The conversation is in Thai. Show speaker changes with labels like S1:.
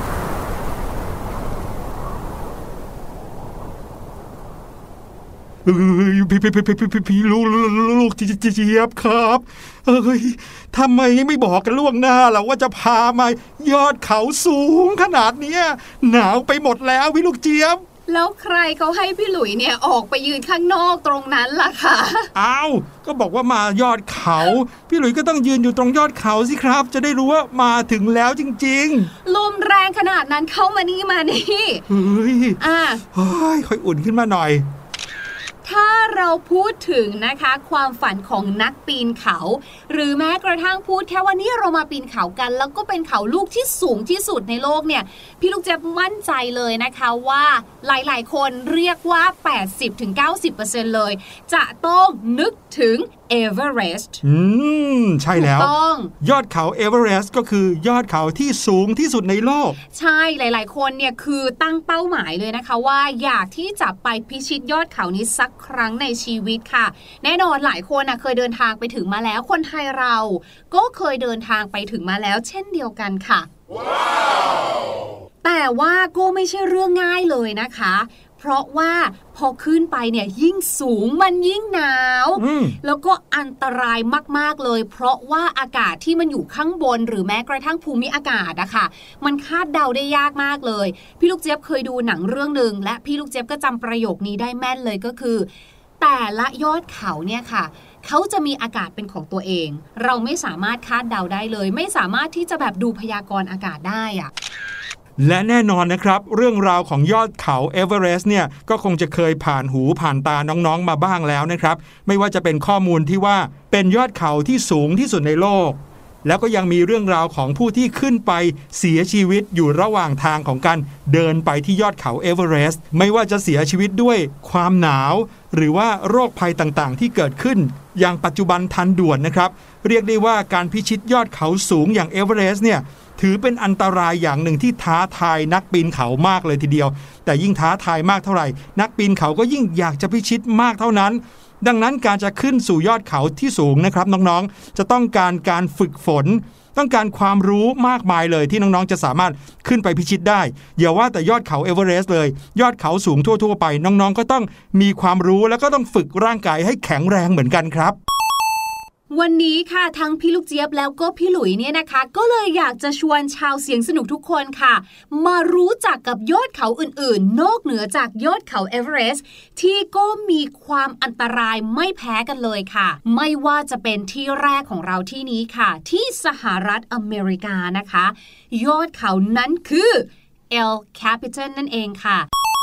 S1: พี่พี่พี่พี่พี่พี่ลูกลูกลูกเจี๊ยบครับเอ้ยทำไมไม่บอกกันล่วงหน้าล่ะว่าจะพามายอดเขาสูงขนาดเนี้ยหนาวไปหมดแล้วพี่ลูกเจี๊ยบ
S2: แล้วใครเขาให้พี่หลุยเนี่ยออกไปยืนข้างนอกตรงนั้นล่ะค่ะ
S1: อ้าวก็บอกว่ามายอดเขา พี่หลุยก็ต้องยืนอยู่ตรงยอดเขาสิครับ จะได้รู้ว่ามาถึงแล้วจริง
S2: ลมแรงขนาดนั้นเข้ามานี่มานี่
S1: เฮ้ย
S2: อะ
S1: เฮ้ยค่อยอุ่นขึ้นมาหน่อย
S2: ถ้าเราพูดถึงนะคะ ความฝันของนักปีนเขา หรือแม้กระทั่งพูดแค่ว่านี่เรามาปีนเขากัน แล้วก็เป็นเขาลูกที่สูงที่สุดในโลกเนี่ย พี่ลูกเจ็บมั่นใจเลยนะคะว่าหลายๆ คนเรียกว่า 80-90%เลย จะต้องนึกถึงเอเวอเรสต์
S1: อืม ใช่แล้ว
S2: ต้อง
S1: ยอดเขาเอเวอเรสต์ก็คือยอดเขาที่สูงที่สุดในโลก
S2: ใช่หลาย ๆ คนเนี่ยคือตั้งเป้าหมายเลยนะคะว่าอยากที่จะไปพิชิตยอดเขานี้สักครั้งในชีวิตค่ะ แน่นอนหลายคนนะเคยเดินทางไปถึงมาแล้ว คนไทยเราก็เคยเดินทางไปถึงมาแล้ว เช่นเดียวกันค่ะแต่ว่าก็ไม่ใช่เรื่องง่ายเลยนะคะ เพราะว่าพอขึ้นไปเนี่ยยิ่งสูงมันยิ่งหนาว
S1: อืม
S2: แล้วก็อันตรายมากๆเลย เพราะว่าอากาศที่มันอยู่ข้างบน หรือแม้กระทั่งภูมิอากาศอะค่ะ มันคาดเดาได้ยากมากเลย พี่ลูกเจี๊ยบเคยดูหนังเรื่องหนึ่งและพี่ลูกเจี๊ยบก็จำประโยคนี้ได้แม่นเลยก็คือ แต่ละยอดเขาเนี่ยค่ะเขาจะมีอากาศเป็นของตัวเอง เราไม่สามารถคาดเดาได้เลย ไม่สามารถที่จะแบบดูพยากรณ์อากาศได้อะ
S1: และแน่นอนนะครับ เรื่องราวของยอดเขาเอเวอเรสต์เนี่ยก็คงจะเคยผ่านหูผ่านตาน้องๆมาบ้างแล้วนะครับ ไม่ว่าจะเป็นข้อมูลที่ว่าเป็นยอดเขาที่สูงที่สุดในโลก แล้วก็ยังมีเรื่องราวของผู้ที่ขึ้นไปเสียชีวิตอยู่ระหว่างทางของการเดินไปที่ยอดเขาเอเวอเรสต์ไม่ว่าจะเสียชีวิตด้วยความหนาว หรือว่าโรคภัยต่างๆ ที่เกิดขึ้น อย่างปัจจุบันทันด่วนนะครับ เรียกได้ว่าการพิชิตยอดเขาสูงอย่างเอเวอเรสต์เนี่ย ถือเป็นอันตรายอย่างหนึ่งที่ท้าทายนักปีนเขามากเลยทีเดียว แต่ยิ่งท้าทายมากเท่าไหร่ นักปีนเขาก็ยิ่งอยากจะพิชิตมากเท่านั้น ดังนั้นการจะขึ้นสู่ยอดเขาที่สูงนะครับน้องๆ จะต้องการการฝึกฝน ต้องการความรู้มากมายเลยที่น้องๆ จะสามารถขึ้นไปพิชิตได้อย่าว่าแต่ยอดเขาเอเวอเรสต์เลย ยอดเขาสูงทั่วๆ ไปน้องๆ ก็ต้องมีความรู้แล้วก็ต้องฝึกร่างกายให้แข็งแรงเหมือนกันครับ
S2: วันนี้ค่ะทั้งพี่ลูกเจี๊ยบแล้วก็พี่หลุยเนี่ยนะคะ ก็เลยอยากจะชวนชาวเสียงสนุกทุกคนค่ะ มารู้จักกับยอดเขาอื่นๆ นอกเหนือจากยอดเขาเอเวอเรสต์ที่ก็มีความอันตรายไม่แพ้กันเลยค่ะ ไม่ว่าจะเป็นที่แรกของเราที่นี้ค่ะ ที่สหรัฐอเมริกานะคะ ยอดเขานั้นคือ El Capitan นั่นเองค่ะ